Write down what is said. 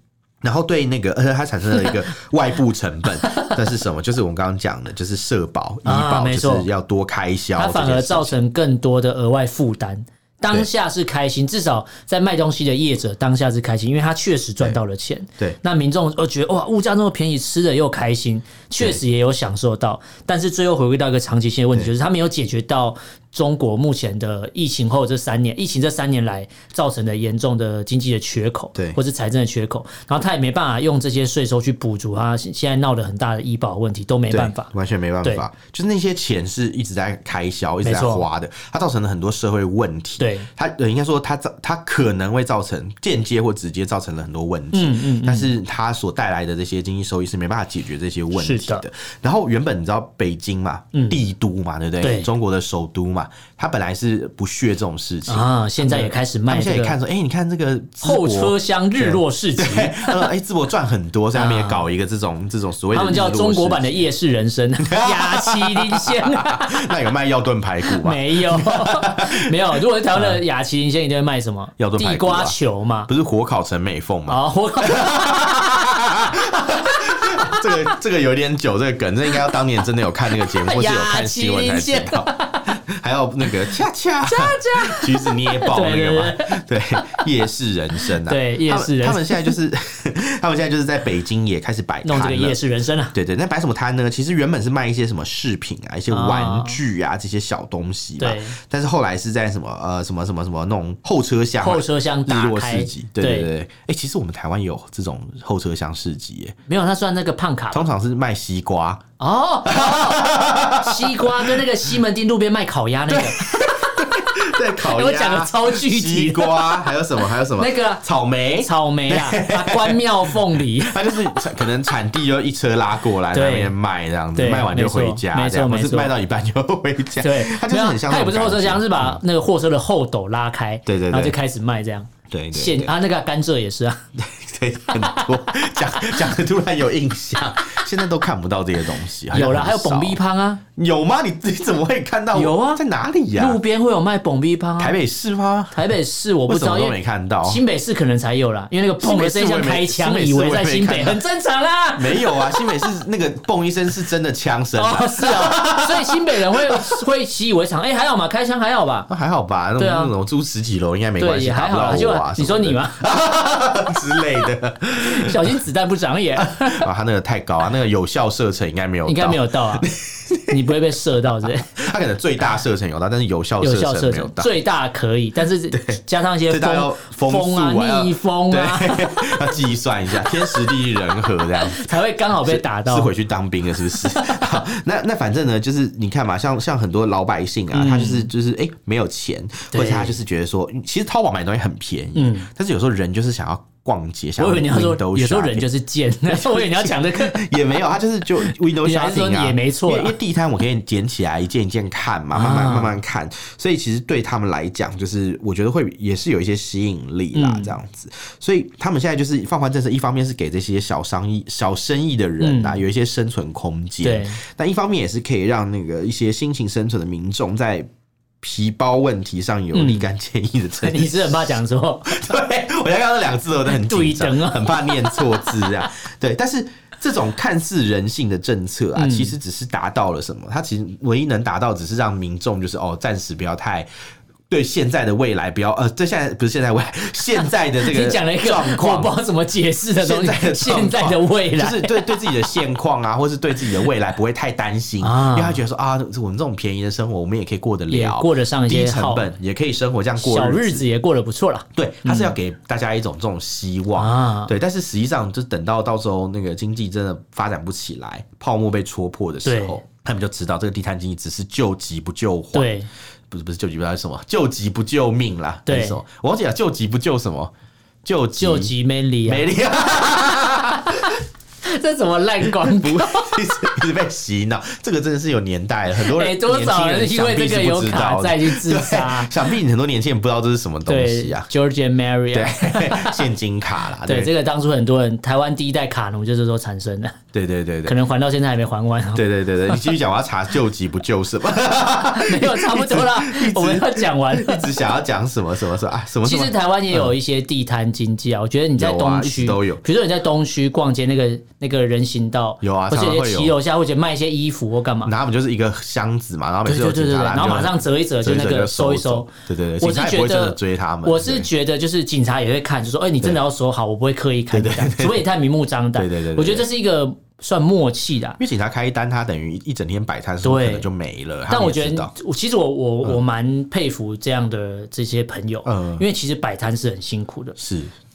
然后对那个， 而且它产生了一 个外部成本，那是什么？就是我们刚刚讲的，就是社保、医啊保，没就错是要多开销它这件事情，反而造成更多的额外负担。当下是开心，至少在卖东西的业者当下是开心，因为他确实赚到了钱。对那民众呃觉得哇，物价那么便宜，吃的又开心，确实也有享受到。但是最后回归到一个长期性的问题，对就是他没有解决到中国目前的疫情后这三年，疫情这三年来造成的严重的经济的缺口，对或是财政的缺口，然后他也没办法用这些税收去补足他现现在闹得很大的医保问题，都没对办法。完全没办对法。就是那些钱是一直在开销，一直在没错花的，它造成了很多社会问题。对它呃应该说它造它可能会造成间接或直接造成了很多问题，嗯嗯但是它所带来的这些经济收益是没办法解决这些问题是的嗯然后原本你知道北京嘛，帝都嘛，对不对？对中国的首都嘛，它本来是不屑这种事情。啊，现在也开始他卖们现在这也个看说，哎、你看这个淄后博车厢日落市集，对，他说：“ 哎，淄博赚很 多，所以他们也搞一个这种这种所谓的啊他们叫日落中国市版的集夜市人生，雅琪林仙那有 卖药炖排骨吗？没 有没有。如果是台湾的雅琪林仙，一定会卖什么要？炖排骨啊地瓜球嘛？不是火烤陈美凤吗？啊，我 靠，这个这个有点久，这个梗，这应该要当年真的有看那个节 目，或是有看新闻 才知道。还有那个恰 恰恰 恰橘子捏爆那个嘛，对，夜市人生啊，对夜市人生他们他们现在就是 他们现在就是在北京也开始摆摊弄了这个夜市人生啊。对对，那摆什么摊呢？其实原本是卖一些什么饰品啊、一些玩具啊、这些小东西嘛哦对。但是后来是在什么呃什么什么什么那种后车厢啊、后车厢日打落开市集，对对对对。哎、其实我们台湾有这种后车厢市集耶，没有，他算那个胖卡吧通常是卖西 瓜。哦， 哦西瓜跟那个西门町路边卖烤鸭那个，对，烤鸭。 我讲的超具西体的，瓜，还有什么？还有什么？那个草莓。草莓 啊，啊关庙凤梨。它就是 可能产地就一车拉过来，对那边卖这样子，对卖完就没错回家，没错这样不没是错卖到一半就回家。对，它就是没有啊很像那种感觉。它也不是后车厢，是把那个货车的后斗拉开，对对对然后就开始卖这样。对对对 现啊，那个甘蔗也是啊，对，很多讲讲的突然有印象，现在都看不到这些东西。好像有了，很还有蹦少逼胖啊，有吗？你你怎么会看到？有啊在哪里呀、路边会有卖蹦逼胖啊。台台北市吗？北市我不为知什么道，都因没为看到？新北市可能才有啦，因为那个砰的声音像开新枪，北市以我也为在新新北市我也没看北，到很正常啦。没有啊，新北市那个蹦一声是真的枪声、啊 哦，是啊，所以新北人会会习以为常，哎，还好嘛，开枪还好吧，那还好吧，那种对啊那种住十几楼应该没关对，系，也打还不好到啦。就我啊，你说你吗？什么的 之类的小心子弹不 长眼，啊，他那个太高啊，那个有效射程应该没有，应该没，有到 啊，你不会被射到之类。他可能最大射程有到，但是有效有效射射哦程没有程到，最大可以，但是加上一些最大要风风速啊啊、逆风啊，对， 要计算一下天时地利人和这样子。才会刚好被打是到回。去当兵了，是不 是？好那那反正呢，就是你看嘛，像像很多老百姓啊，他就是就是哎、诶没有钱，或嗯对嗯者他就是觉得说，其实淘宝买东西很便宜，但是有时候人就是想要逛街，想我要以为你要说 window 有时候 shopping 人就 是贱， 我以为你要讲这个。也没有， 他就是就 window 你还是说 shopping 啊，也没错因啦为因为地摊我可以捡起来一件一件看嘛，慢慢啊慢慢看，所以其实对他们来讲，就是我觉得会也是有一些吸引力嗯啦，这样子。所以他们现在就是放宽政策，一方面是给这些小商意、小生意的人啊，有一些生存空间嗯对，但一方面也是可以让那个一些辛勤生存的民众在。皮包问题上有立竿见影的成效嗯 你是很怕讲说，对，我刚刚那两个字我都很紧张对等啊很怕念错字这样。对，但是这种看似人性的政策啊，其实只是达到了什么？它其实唯一能达到，只是让民众就是哦，暂时不要太。对现在的未来不要呃，对现在不是现在未来，现在的这个你讲了一个状我况不知道怎么解释的东现西在的，状现况在的未来就是对对自己的现况啊，或是对自己的未来不会太担心，啊因为他觉得说啊，我们这种便宜的生活，我们也可以过得也了，过得上一些低成好本，也可以生活这样过小日日子子也过得不错了。对，他是要给大家一种这种希望，啊对。但是实际上，就等到到时候那个经济真的发展不起来，泡沫被戳破的时候对，他们就知道这个地摊经济只是救急不救火，，对，不是不是救急不知道是什么，救急不救命啦，对还是什么？我忘记了，救急不救什么，救急救急 m a n l y 没啊，力。这怎么烂广不告？一直一直被洗脑，这个真的是有年代了，很多人、哎多少人年轻人想必因为这个是不知有卡道的债去自对杀想必你很多年轻人不知道这是什么东 对西啊？ ，George and Mary，对 a，现金卡啦，对，对这个当初很多人台湾第一代卡奴就是说产生的，对对对可对。能还到现在还没还完哦。 对对对对，你继续讲，我要查救急不 救什么， 没有，差不多啦， 我们要讲完了一。直想要讲什么什么什么啊什么什其么实，台湾也有一些地摊经济啊，我觉得你在有啊东一直区都有比如说你在东区逛街那个那个人行道，有啊或者常常会有骑楼下或者卖一些衣服或干嘛，然后我们就是一个箱子嘛，然后每对次有对对警对，察对来，然后就马上折一折追就那着个收一收走。对对对，警我是察也不觉会真得的追他们，我是对觉得就是警察也会看，就说，哎，你真的要收好，我不会刻意看你这样，除非你太明目张胆。对对对对我觉得这是一个算默契的啊因。为警察开一单，他等于一整天摆摊，所以对可能就没了。他但们我也觉知得道，我其实我我我蛮佩服这样的这些朋友，嗯因为其实摆摊是很辛苦的，是